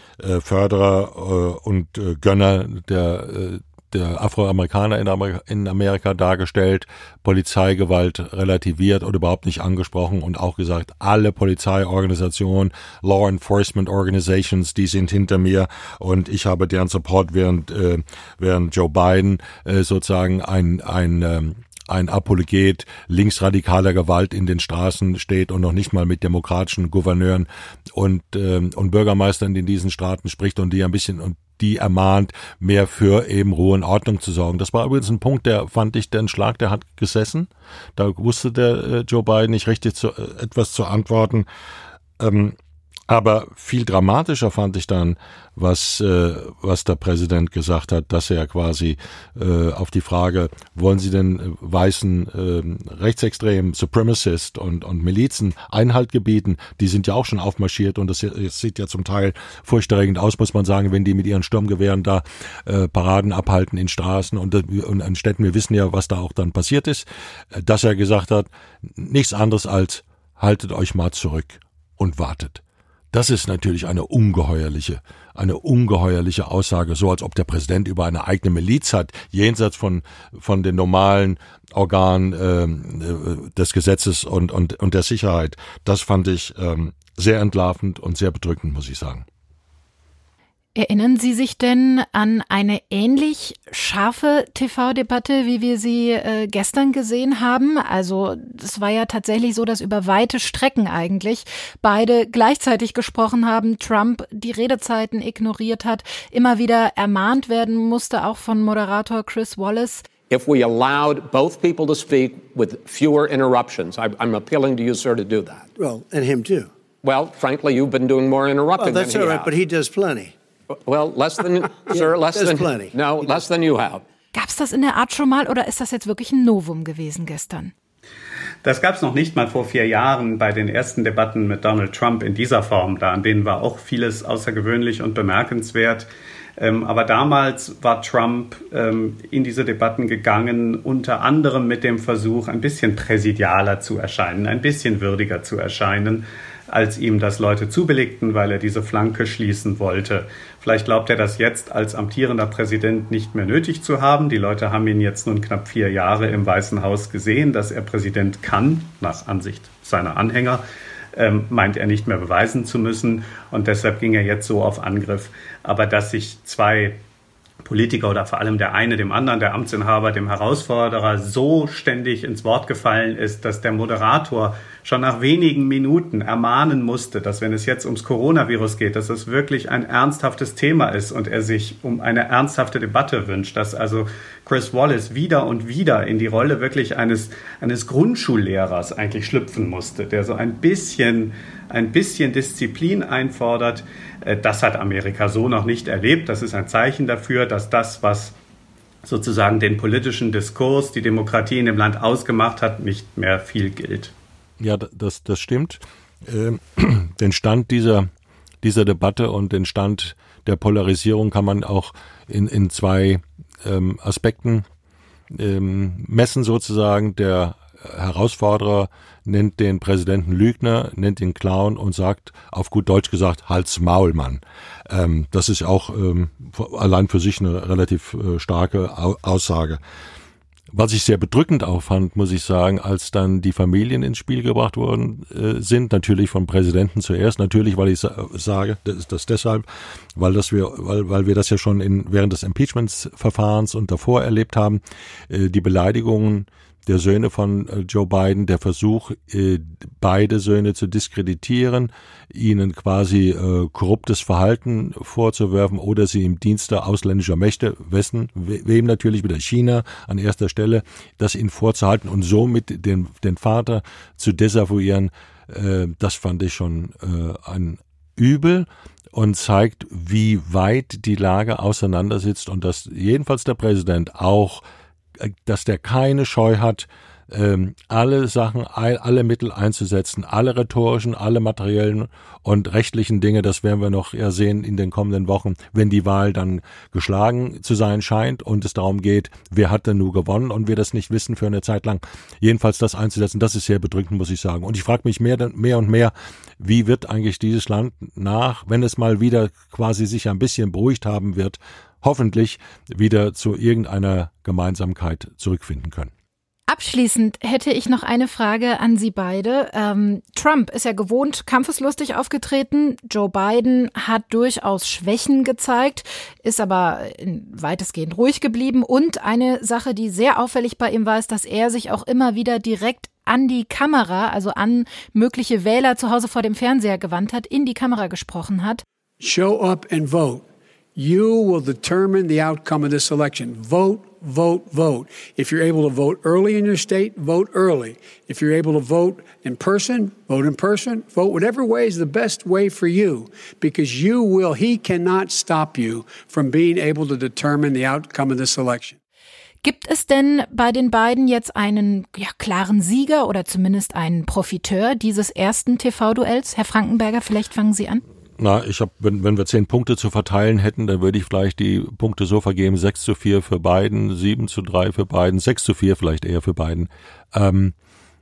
äh, Förderer äh, und äh, Gönner der äh, der Afroamerikaner in, Amerika, in Amerika dargestellt, Polizeigewalt relativiert oder überhaupt nicht angesprochen und auch gesagt, alle Polizeiorganisationen, Law Enforcement Organizations, die sind hinter mir und ich habe deren Support, während, äh, während Joe Biden äh, sozusagen ein, ein ähm, ein Apologet linksradikaler Gewalt in den Straßen steht und noch nicht mal mit demokratischen Gouverneuren und, äh, und Bürgermeistern in diesen Staaten spricht und die ein bisschen und die ermahnt, mehr für eben Ruhe und Ordnung zu sorgen. Das war übrigens ein Punkt, der fand ich, der Schlag, der hat gesessen. Da wusste der äh, Joe Biden nicht richtig zu, äh, etwas zu antworten. Ähm, aber viel dramatischer fand ich dann, was, äh, was der Präsident gesagt hat, dass er quasi äh, auf die Frage, wollen Sie denn äh, weißen äh, Rechtsextremen, Supremacist und, und Milizen Einhalt gebieten? Die sind ja auch schon aufmarschiert und das, das sieht ja zum Teil furchterregend aus, muss man sagen, wenn die mit ihren Sturmgewehren da äh, Paraden abhalten in Straßen und, und in Städten. Wir wissen ja, was da auch dann passiert ist, dass er gesagt hat, nichts anderes als haltet euch mal zurück und wartet. Das ist natürlich eine ungeheuerliche, eine ungeheuerliche Aussage, so als ob der Präsident über eine eigene Miliz hat, jenseits von, von den normalen Organen ähm, äh, des Gesetzes und, und, und der Sicherheit. Das fand ich ähm, sehr entlarvend und sehr bedrückend, muss ich sagen. Erinnern Sie sich denn an eine ähnlich scharfe TV-Debatte, wie wir sie äh, gestern gesehen haben? Also es war ja tatsächlich so, dass über weite Strecken eigentlich beide gleichzeitig gesprochen haben, Trump die Redezeiten ignoriert hat, immer wieder ermahnt werden musste, auch von Moderator Chris Wallace. If we allowed both people to speak with fewer interruptions, I, I'm appealing to you, sir, to do that. Well, and him too. Well, frankly, you've been doing more interrupting well, that's than all he right, has. but he does plenty. Well, less than, sir, less than, plenty. no, less than you have. Gab's das in der Art schon mal oder ist das jetzt wirklich ein Novum gewesen gestern? Das gab es noch nicht mal vor vier Jahren bei den ersten Debatten mit Donald Trump in dieser Form. Da an denen war auch vieles außergewöhnlich und bemerkenswert. Ähm, aber damals war Trump ähm, in diese Debatten gegangen, unter anderem mit dem Versuch, ein bisschen präsidialer zu erscheinen, ein bisschen würdiger zu erscheinen als ihm das Leute zubelegten, weil er diese Flanke schließen wollte. Vielleicht glaubt er das jetzt als amtierender Präsident nicht mehr nötig zu haben. Die Leute haben ihn jetzt nun knapp vier Jahre im Weißen Haus gesehen, dass er Präsident kann, nach Ansicht seiner Anhänger. Ähm, meint er nicht mehr beweisen zu müssen und deshalb ging er jetzt so auf Angriff. Aber dass sich zwei Politiker oder vor allem der eine dem anderen, der Amtsinhaber, dem Herausforderer, so ständig ins Wort gefallen ist, dass der Moderator schon nach wenigen Minuten ermahnen musste, dass wenn es jetzt ums Coronavirus geht, dass es wirklich ein ernsthaftes Thema ist und er sich um eine ernsthafte Debatte wünscht, dass also Chris Wallace wieder und wieder in die Rolle wirklich eines, eines Grundschullehrers eigentlich schlüpfen musste, der so ein bisschen, ein bisschen Disziplin einfordert. Äh, das hat Amerika so noch nicht erlebt. Das ist ein Zeichen dafür, dass das, was sozusagen den politischen Diskurs, die Demokratie in dem Land ausgemacht hat, nicht mehr viel gilt. Ja, das, das stimmt. Ähm, den Stand dieser, dieser Debatte und den Stand der Polarisierung kann man auch in, in zwei ähm, Aspekten ähm, messen sozusagen. Der Herausforderer nennt den Präsidenten Lügner, nennt ihn Clown und sagt, auf gut Deutsch gesagt, Hals Maul, Mann. Ähm, das ist auch ähm, allein für sich eine relativ äh, starke Aussage. Was ich sehr bedrückend auch fand, muss ich sagen, als dann die Familien ins Spiel gebracht worden äh, sind, natürlich vom Präsidenten zuerst, natürlich, weil ich sa sage, das ist das deshalb, weil das wir, weil, weil wir das ja schon in, während des Impeachment-Verfahrens und davor erlebt haben, äh, die Beleidigungen der Söhne von äh, Joe Biden, der Versuch, äh, beide Söhne zu diskreditieren, ihnen quasi äh, korruptes Verhalten vorzuwerfen oder sie im Dienste ausländischer Mächte, wessen, wem natürlich wieder China an erster Stelle, das ihnen vorzuhalten und somit den, den Vater zu desavouieren, das fand ich schon ein Übel und zeigt, wie weit die Lage auseinandersitzt und dass jedenfalls der Präsident auch dass der keine Scheu hat, ähm, alle Sachen, alle Mittel einzusetzen, alle rhetorischen, alle materiellen und rechtlichen Dinge, das werden wir noch eher sehen in den kommenden Wochen, wenn die Wahl dann geschlagen zu sein scheint und es darum geht, wer hat denn nur gewonnen und wir das nicht wissen für eine Zeit lang. Jedenfalls das einzusetzen, das ist sehr bedrückend, muss ich sagen. Und ich frage mich mehr, mehr und mehr, wie wird eigentlich dieses Land nach, wenn es mal wieder quasi sich ein bisschen beruhigt haben wird, hoffentlich wieder zu irgendeiner Gemeinsamkeit zurückfinden können. Abschließend hätte ich noch eine Frage an Sie beide. Ähm, Trump ist ja gewohnt kampfeslustig aufgetreten. Joe Biden hat durchaus Schwächen gezeigt, ist aber weitestgehend ruhig geblieben. Und eine Sache, die sehr auffällig bei ihm war, ist, dass er sich auch immer wieder direkt an die Kamera, also an mögliche Wähler zu Hause vor dem Fernseher gewandt hat, in die Kamera gesprochen hat. Show up and vote. You will determine the outcome of this election. Vote, vote, vote. If you're able to vote early in your state, vote early. If you're able to vote in person, vote in person. Vote whatever way is the best way for you because you will, he cannot stop you from being able to determine the outcome of this election. Gibt es denn bei den beiden jetzt einen ja, klaren Sieger oder zumindest einen Profiteur dieses ersten TV-Duells? Herr Frankenberger, vielleicht fangen Sie an. Na, ich habe, wenn, wenn wir zehn Punkte zu verteilen hätten, dann würde ich vielleicht die Punkte so vergeben, sechs zu vier für beiden, sieben zu drei für beiden, sechs zu vier vielleicht eher für beiden. Ähm,